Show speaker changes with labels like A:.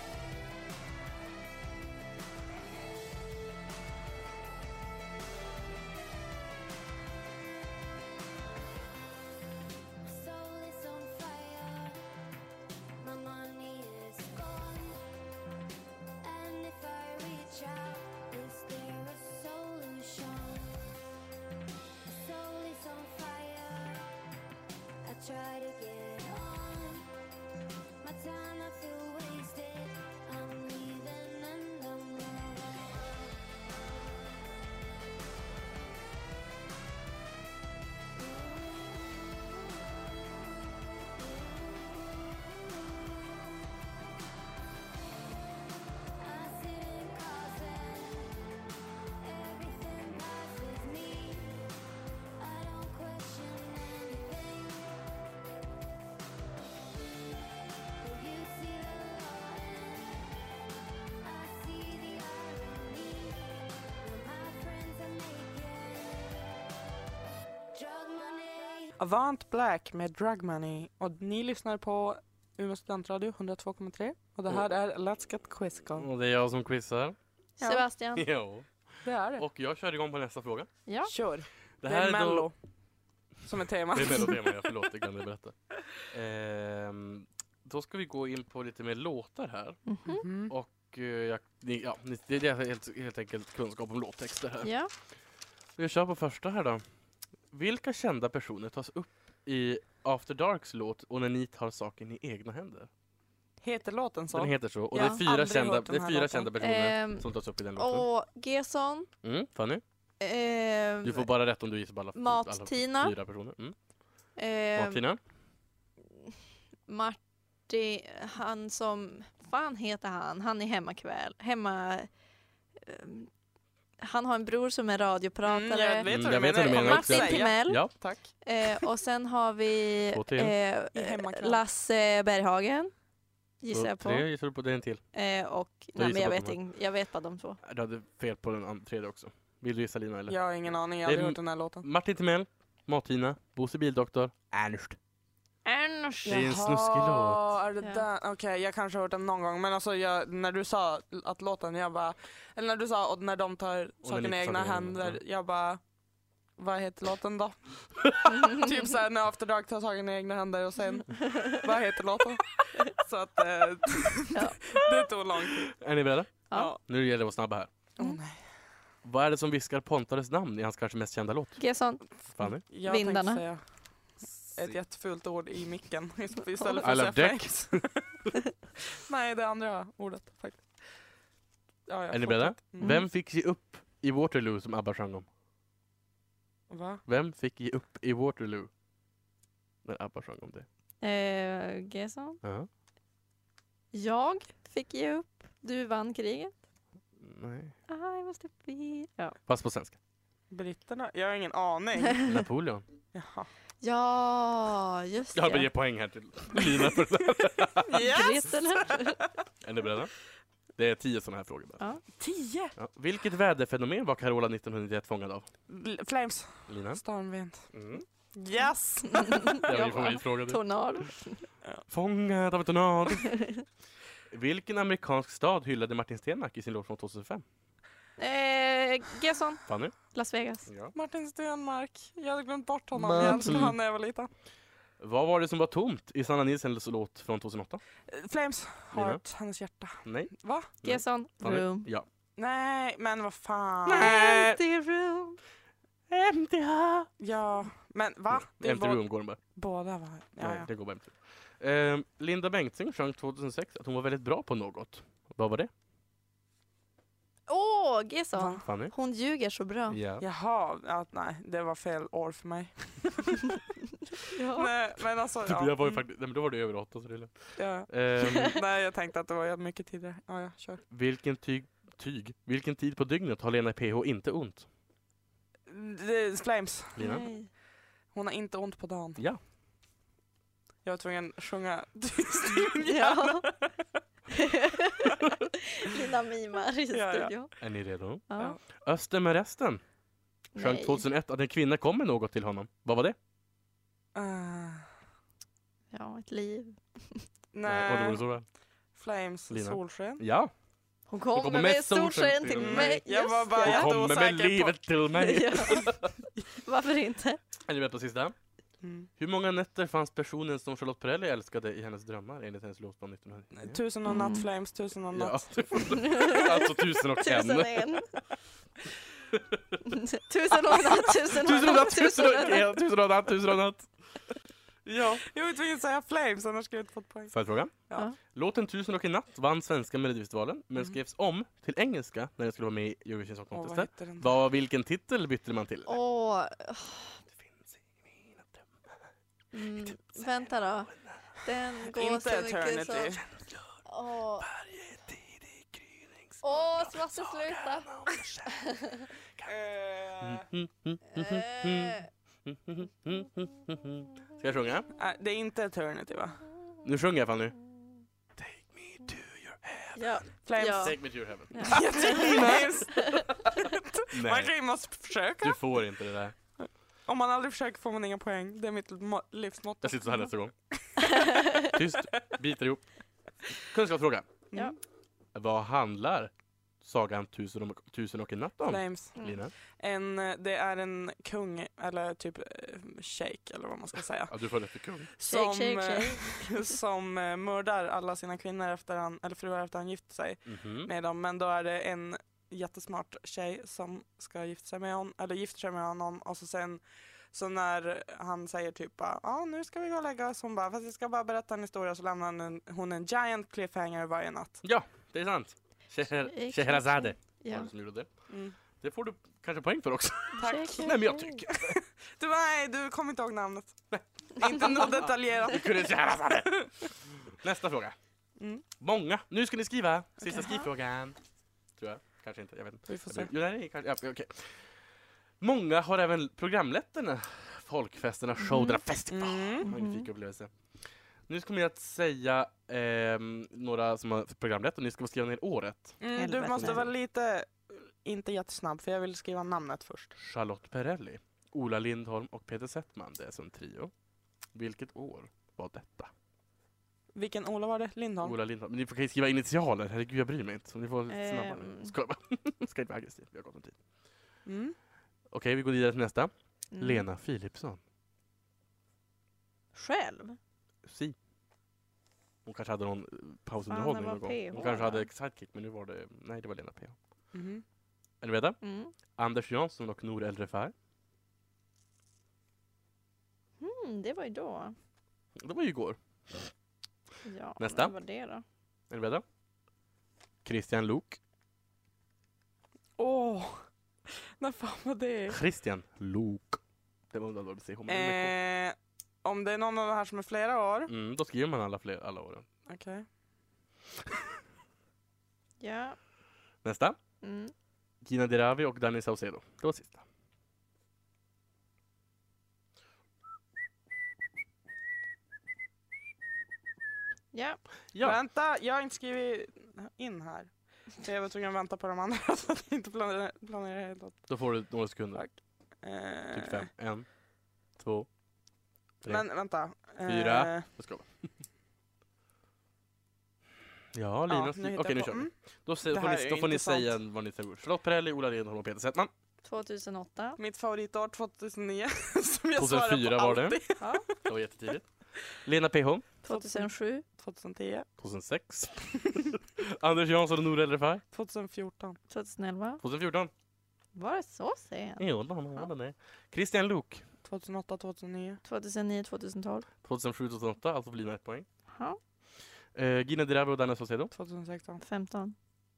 A: to get on. My time I feel wasted. I'm leaving and I'm moving on. I sit and gossip. Everything passes me. I don't question anything. Will you see the law I see the irony. Will my friends are making drug money?
B: Avant Black med Drug Money och ni lyssnar på Umeå studentradio 102,3 och det här är Let's Get Quizzical.
C: Och det är jag som quizar.
B: Ja.
D: Sebastian.
C: Jo.
B: Det är det.
C: Och jag kör igång på nästa fråga.
D: Ja.
B: Kör.
C: Det
B: är
C: är då-
B: Mello som är temat.
C: Det är Mellotema, jag förlåt, jag glömde berätta. Ehm, då ska vi gå in på lite mer låtar här.
D: Mhm.
B: Mhm.
C: Och, eh, jag, ni- ja, ni- det det är helt, helt enkelt kunskap om låttexter här.
D: Ja.
C: Vi kör på första här då. Vilka kända personer tas upp i After Darks låt Och när ni tar saken i egna händer?
B: Heter låten så?
C: Den heter så och
D: Ja,
C: det är fyra,
B: aldrig
C: kända,
B: hört den
C: det är
B: här
C: fyra
B: låten.
C: kända personer
D: Ehm,
C: som tas upp i den låten.
D: och Gesson.
C: Mm, Fanny?
D: Ehm,
C: Du får bara rätt om du gissar på alla, alla
D: Mat-Tina.
C: fyra personer. Mm.
D: ehm,
C: Mat-Tina?
D: Martin, han som, fan heter han, han är hemma kväll, hemma, ehm, han har en bror som är
B: Mm, jag
D: radiopratare,
C: Mm,
B: vet vad du
C: jag vet vad du
B: menar. Jag
C: menar
B: kommer
C: också.
D: Martin
B: att säga.
D: Timell
C: Ja.
B: Tack.
D: eh, och sen har vi
C: Två till.
B: I
D: eh,
B: hemma kväll.
D: Lasse Berghagen gissar
C: Så
D: jag på
C: Tre gissar du på, det är en till.
D: eh, och,
C: gissar
D: nej men jag
C: på
D: vet,
C: de
D: ing, jag vet bara de två.
C: Du hade fel på den an- tredje också. Vill du gissa Lina eller?
B: Jag har ingen aning, jag
C: Det
B: har
C: är
B: aldrig
C: m-
B: hört den här låten.
C: Martin Timell, Mat-Tina, Bosse Bildoktor, Ernst.
D: Ernst!
C: Det är en snuskig låt.
B: är det
D: Ja.
B: den? Okej, jag kanske har hört den någon gång men alltså jag, när du sa att låten, jag bara... Eller när du sa och när de tar
C: när
B: saken
C: ni
B: i
C: tar saken
B: egna
C: i egna
B: händer,
C: händer.
B: jag bara... Vad heter låten då? typ såhär när After Dark tar saken i egna händer och sen, vad heter låten? Så att eh,
D: Ja.
B: det tog lång tid.
C: Är ni beredda?
D: Ja.
C: Nu gäller det att vara snabba här.
D: Mm.
B: Åh, nej.
C: Vad är det som viskar Pontares namn i hans kanske mest kända låt?
D: Gesson,
C: Fanny?
B: Jag
D: Vindarna.
B: tänkte säga ett jättefult ord i micken istället för
C: I love
B: att säga
C: dick.
B: face. Nej, det andra ordet faktiskt. Ja, ja,
C: Är ni beredda?
B: fortsätt. Mm.
C: Vem fick ge upp i Waterloo som ABBA sjöng om?
B: Va?
C: Vem fick ge upp i Waterloo? När ABBA sjöng om det.
D: eh, Gesson.
C: Ja.
D: Jag fick ge upp, du vann kriget.
C: Nej.
D: I was the be... Ja.
C: Fast på svenska.
B: Britterna? Jag har ingen aning.
C: Napoleon.
B: Jaha.
D: Ja, just
C: Jag vill
D: det.
C: ge poäng här till Lina för det här.
B: Yes!
D: Gretel.
C: Är ni beredda? Det är tio sådana här frågor bara.
D: Ja.
B: Tio!
C: Ja. Vilket väderfenomen var Carola 1991 fångad av?
B: Bl- Flames.
C: Lina?
B: Stormvind.
C: Mm.
B: Yes!
C: Det är
D: Jag
C: min
D: bara,
C: favoritfråga. det.
D: Tornado.
C: Fångad av en tornado. Vilken amerikansk stad hyllade Martin Stenmarck i sin låt från 2005?
D: Eh, Gesson,
C: Fanny?
D: Las Vegas.
C: Ja.
B: Martin Stenmark. Jag hade glömt bort honom. Jag
C: Martin.
B: älskade honom när jag var liten.
C: Vad var det som var tomt i Sanna Nielsens låt från 2008?
B: Eh, Flames.
C: Lina?
B: Heart. Hennes hjärta.
C: Nej.
B: Va?
C: Nej.
D: Gesson,
C: Fanny?
D: Room.
C: Ja.
B: Nej, men vad fan.
D: Empty room.
C: MTH!
B: Ja, men va? Det är
C: MTV
B: bå-
C: umgår de bara.
B: båda va? Ja,
C: Nej,
B: ja.
C: det går bara MTV. Ehm, Linda Bengtzing sjöng 2006 att hon var väldigt bra på något. Vad var det?
D: Åh, Gesson.
B: Va?
C: Fanny?
D: Hon ljuger så bra.
C: Ja.
B: Jaha, ja, nej, det var fel år för mig. Nej, men alltså, ja.
C: Jag var ju
B: mm,
C: faktiskt, nej, men då var du över åtta så det är lugnt.
B: ja.
C: Ehm,
B: Nej, jag tänkte att det var mycket tidigare. Ja, ja, kör.
C: vilken tyg, tyg, vilken tid på dygnet har Lena PH inte ont?
B: Det är Flames.
C: Lina?
D: Nej.
B: Hon har inte ont på dagen.
C: Ja.
B: Jag var tvungen att sjunga
D: Ja. Lina mimar i
B: Ja, ja.
D: studion.
C: Är ni redo?
D: Ja.
C: Öster med resten sjöng
D: Nej.
C: 2001 att en kvinna kom med något till honom. Vad var det?
B: Eh,
D: Ja, ett liv.
C: Och det
B: nej,
C: vore så väl.
B: Flames
C: Lina.
B: solsken.
C: Ja,
D: Hon kommer
C: kommer
D: med
C: med
D: solsken
C: solsken
D: till
C: till
D: mig.
B: mig. Jag
D: Just
B: var bara-
D: det.
B: Ja,
C: hon
B: då
C: kommer
B: säker
C: med
B: på-
C: livet till mig.
D: Ja. Varför inte?
C: Är ni med på sista?
B: Mm.
C: Hur många nätter fanns personen som Charlotte Perrelli älskade i hennes drömmar enligt hennes låt från 1999?
B: Tusen och natt Flames, tusen och
C: Ja,
B: natt.
C: alltså tusen och en.
D: Tusen och en. tusen och en natt, tusen och en
C: Tusen och
D: natt,
C: natt, tusen
D: en
C: och
D: natt.
C: en, tusen och natt, tusen och natt. Ja.
B: Jag var tvungen att säga Flames, annars skulle jag inte fått poäng.
C: Följdfråga.
B: Ja.
C: Låten Tusen och en natt vann svenska melodifestivalen men skrevs om till engelska när den skulle vara med i Eurovision Song
B: Åh,
C: Contest.
B: vad hette den?
C: Vad, vilken titel bytte man till?
D: Åh,
C: Det finns ingen i mina drömmar.
D: mm, vänta då. Den går
B: Inte
D: så mycket så...
B: Eternity.
D: Åh,
C: Varje tid i gryning
D: Åh, Svante sluta!
B: Eh,
D: Eh,
C: Ska jag sjunga?
B: nej, det är inte Eternity va?
C: Nu sjunger jag fan nu. Take me to your heaven.
D: ja.
B: Flames.
D: Ja.
C: Take me to your heaven.
B: Jag tycker Flames. Man kan
C: Nej,
B: ju måste försöka.
C: du får inte det där.
B: Om man aldrig försöker får man inga poäng. Det är mitt mo- livsmotto.
C: Jag sitter så här nästa gång. Tyst, biter ihop. Kunskapsfråga.
D: Ja.
C: Vad handlar sagan Tusen och, Tusen och en natt om?
B: Flames.
D: Mm.
C: Lina?
B: En, eh, det är en kung, eller typ eh, shejk eller vad man ska säga.
C: Ja, du får rätt för kung.
D: Shake,
B: Som,
D: shake,
B: eh,
D: shake.
B: som eh, mördar alla sina kvinnor efter han, eller fruar efter han gift sig
C: Mhm.
B: med dem. Men då är det en jättesmart tjej som ska gifta sig med honom, eller gifter sig med honom och så sen så när han säger typ bara, ja nu ska vi gå och lägga oss, hon bara fast jag ska bara berätta en historia så lämnar hon en, hon en giant cliffhanger varje natt.
C: Ja, det är sant. Sheher-
D: Shake,
C: Scheherazade
D: shake,
C: var
D: Ja.
C: det som gjorde det.
B: Mm.
C: Det får du kanske poäng för också.
B: Tack.
D: Shake, shake,
C: Nej, men jag
D: shake.
C: tycker...
B: Du bara, nej du kommer inte ihåg namnet. inte något detaljerat.
C: Vi kunde inte göra det. Nästa fråga.
B: Mm.
C: Många. Nu ska ni skriva. Sista skrivfrågan. Tror jag. Kanske inte. Jag vet inte.
B: Vi får se.
C: Jo, nej, kanske. Ja, okej. Många har även programlett den här folkfesterna, showerna, festival.
B: Mm.
C: Magnifik upplevelse. Nu kommer jag att säga ehm, några som har programlett och ni ska få skriva ner året.
B: Mm, du
E: Helvete.
B: måste vara lite, inte jättesnabb för jag vill skriva namnet först.
C: Charlotte Perrelli, Ola Lindholm och Peter Settman. Det är som trio. Vilket år var detta?
B: Vilken Ola var det? Lindholm?
C: Ola Lindholm. Men ni får kan ju skriva initialer, herregud jag bryr mig inte. Så ni får vara snabba nu.
D: Ehm.
C: Skoja bara. Ska inte vara aggressiv, vi har gott om tid.
B: Mm.
C: Okej, vi går vidare till nästa.
D: Mm.
C: Lena Philipsson.
D: Själv?
C: Si. Hon kanske hade någon eh,
D: Fan,
C: pausunderhållning
D: det var
C: någon gång.
D: PH,
C: Hon kanske
D: va?
C: hade sidekick, men nu var det... Nej, det var Lena PH.
B: Mhm.
C: Är ni beredda?
D: Mm.
C: Anders Jansson och Nour El Refai.
D: Mm, det var ju då.
C: Det var ju igår.
D: Ja,
C: Nästa.
D: Nästa. Vad var det då?
C: Är ni beredda? Christian Lok.
B: Åh, när fan var det?
C: Christian Lok. Det var undrar vad du säger. Eh.
B: Eh, om det är någon av de här som är flera år.
C: Mm, då skriver man alla, fler, alla åren.
B: Okej.
D: Ja.
C: Nästa.
D: Mm.
C: Gina Dirawi och Danny Saucedo. Det var sista.
D: Ja.
C: Ja.
B: Vänta, jag har inte skrivit in här. Så jag var tvungen att vänta på de andra så att jag inte planerar, planerar helt åt.
C: Då får du några sekunder.
B: Eh,
C: Typ fem. En, två, tre.
B: Men vänta. Eh,
C: Fyra. Då ska vi. Ja, Lina.
B: ja, nu
C: Okej,
B: hittar jag
C: nu
B: på.
C: kör vi.
B: Mm.
C: Då, se,
B: Det
C: får
B: här är
C: ni,
B: ju
C: då får ni
B: intressant.
C: säga vad ni tror. Charlotte Perrelli, Ola Lindholm och Peter Settman.
D: 2008.
B: Mitt favoritår 2009. som
C: 2004
B: jag svarar på
C: var det.
B: alltid.
D: Ja.
C: Det var jättetidigt. Lena PH,
D: 2007.
B: 2010.
C: 2006. Anders Jansson och Nour El Refai,
B: 2014.
D: 2011.
C: 2014.
D: Var det så sent?
C: Jo, då har man- den är. Christian Luuk,
B: 2008, 2009.
D: 2009, 2012.
C: 2007, 2008. Alltså blir det ett poäng.
D: Ja.
C: Eh, Gina Dirawi och Danne Saucedo.
B: 2016.
D: 15.